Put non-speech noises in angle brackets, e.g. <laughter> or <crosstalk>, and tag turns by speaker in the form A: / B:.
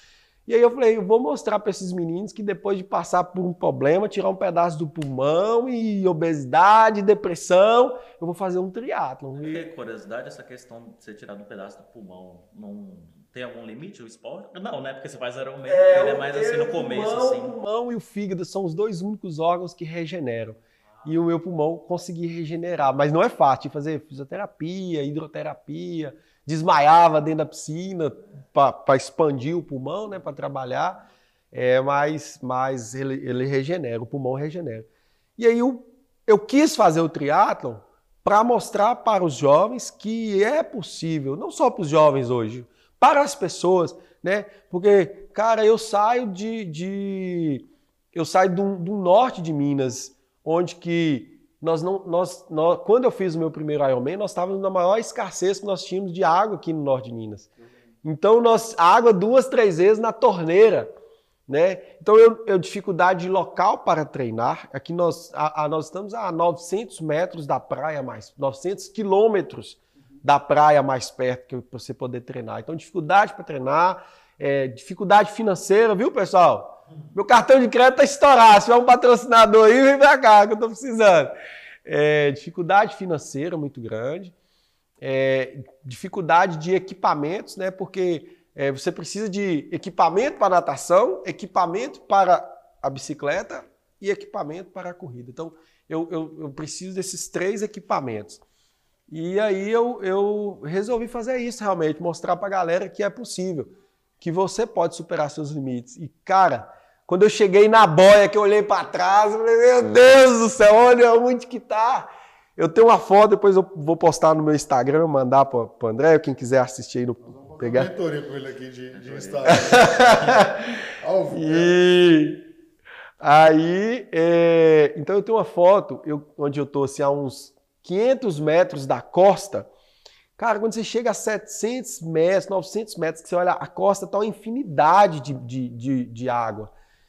A: E aí eu falei, eu vou mostrar para esses meninos que depois de passar por um problema, tirar um pedaço do pulmão e obesidade, depressão, eu vou fazer um triatlon. E-
B: Porque, curiosidade, essa questão de você tirar um pedaço do pulmão, não tem algum limite o esporte? Não, né? Porque você faz Ironman, ele é mais assim no começo,
A: pulmão,
B: assim.
A: O pulmão e o fígado são os dois únicos órgãos que regeneram. E o meu pulmão consegui regenerar. Mas não é fácil de fazer fisioterapia, hidroterapia. Desmaiava dentro da piscina para expandir o pulmão, né? Para trabalhar. É, mas mas ele, ele regenera, o pulmão regenera. E aí eu, eu quis fazer o triatlon para mostrar para os jovens que é possível, não só para os jovens hoje, para as pessoas, né? Porque, cara, eu saio de. de- eu saio do, do norte de Minas, onde que nós não. Nós, nós, quando eu fiz o meu primeiro Ironman, nós estávamos na maior escassez que nós tínhamos de água aqui no norte de Minas. Então, nós, água duas, três vezes na torneira. Né? Então, eu, eu dificuldade de local para treinar. Aqui nós, a- a- nós estamos a 900 metros da praia mais, 900 quilômetros da praia mais perto que você poder treinar. Então, dificuldade para treinar, é, dificuldade financeira, viu, pessoal? Meu cartão de crédito está estourado. Se tiver um patrocinador aí, vem pra cá, que eu estou precisando. É, dificuldade financeira muito grande. É, dificuldade de equipamentos, né? Porque é, você precisa de equipamento para natação, equipamento para a bicicleta e equipamento para a corrida. Então, eu, eu, eu preciso desses três equipamentos. E aí eu, eu resolvi fazer isso realmente, mostrar para a galera que é possível, que você pode superar seus limites. E, cara, quando eu cheguei na boia, que eu olhei para trás, eu falei, meu Deus do céu, olha onde que tá. Eu tenho uma foto, depois eu vou postar no meu Instagram, mandar para o André, quem quiser assistir aí no pegar.
C: Mentoria com ele aqui de, de Instagram. <laughs> Ao vivo.
A: E aí, é, então eu tenho uma foto eu, onde eu tô assim, a uns 500 metros da costa. Cara, quando você chega a 700 metros, 900 metros, que você olha a costa, tá uma infinidade de, de, de, de água.